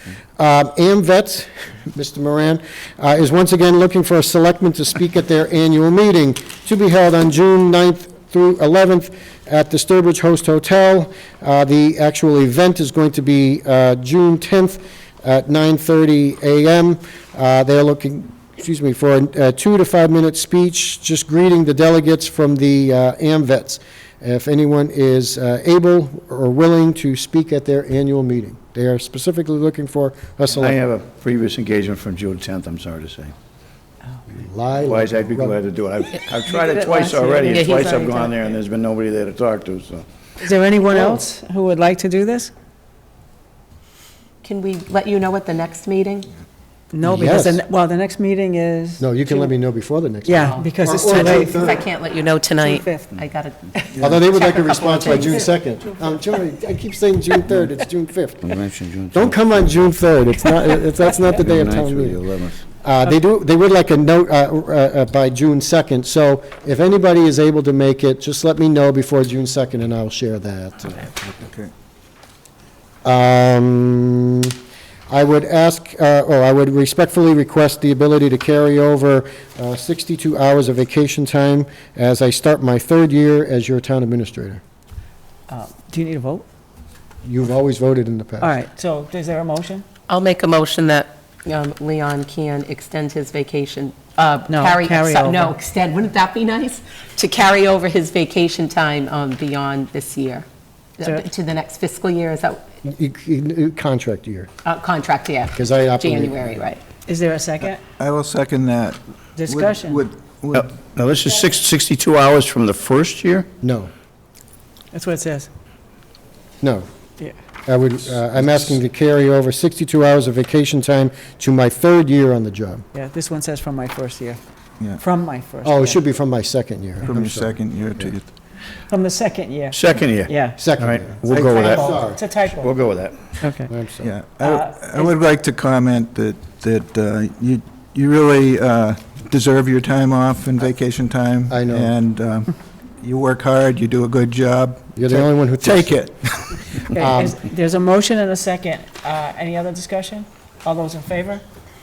Um, AMVets, Mr. Moran, uh, is once again looking for a selectman to speak at their annual meeting to be held on June 9th through 11th at the Sturbridge Host Hotel. Uh, The actual event is going to be uh, June 10th at 9:30 a.m. Uh, They're looking, excuse me, for a two to five-minute speech, just greeting the delegates from the uh, AMVets. If anyone is uh, able or willing to speak at their annual meeting, they are specifically looking for a I select. have a previous engagement from June 10th, I'm sorry to say. Lie, Otherwise, I'd be rub- glad to do it. I've- I've tried it twice last year. already, Yeah, and he's twice I've already done gone it, there, and there's been nobody there to talk to, so. Is there anyone oh. else who would like to do this? Can we let you know at the next meeting? No, because, the Yes. ne- well, the next meeting is... No, you can let me know before the next. Yeah, because it's Or- too or late. June Because I can't let you know tonight. fifth. I got to, meeting. Although they would like Check a a couple response by of June things. 2nd. Um, Joey, I keep saying June 3rd, it's June 5th. You mentioned June 10th. Don't come on June 3rd, it's not, it's- that's not the day of town meeting. Uh, They do, they would like a note uh, uh, uh, by June 2nd, so if anybody is able to make it, just let me know before June 2nd, and I'll share that. Um, I would ask, uh, or I would respectfully request the ability to carry over uh, 62 hours of vacation time as I start my third year as your town administrator. Uh, Do you need a vote? You've always voted in the past. All right, so is there a motion? I'll make a motion that um, Leon can extend his vacation, uh, No, carry, carry exce- no, over. extend, wouldn't that be nice? To carry over his vacation time um, beyond this year, Sure. to the next fiscal year, is that, You- you- E, Contract year, uh, contract year? because I operate. January, right. Is there a Uh, second? I will second that. Would- Discussion. would- would- Oh, Now, this is six- 62 hours from the first year? No, That's what it says. no. Yeah. I would, uh, I'm asking to carry over 62 hours of vacation time to my third year on the job. Yeah, this one says from my first year. Yeah. From my first year. Oh, it should be from my second year. From I'm your sorry. second year to your, From the second year, Second year? yeah. Second All right, year. we'll go with that. Sorry. It's a typo. We'll go with that. Okay. I'm sorry. yeah. Uh, I I would like to comment that, that uh, you, you really uh, deserve your time off and vacation time. I know. And um, you work hard, you do a good job. You're the only one who takes Take it. Okay, is- There's a motion and a second. Uh, Any other discussion? All those in favor?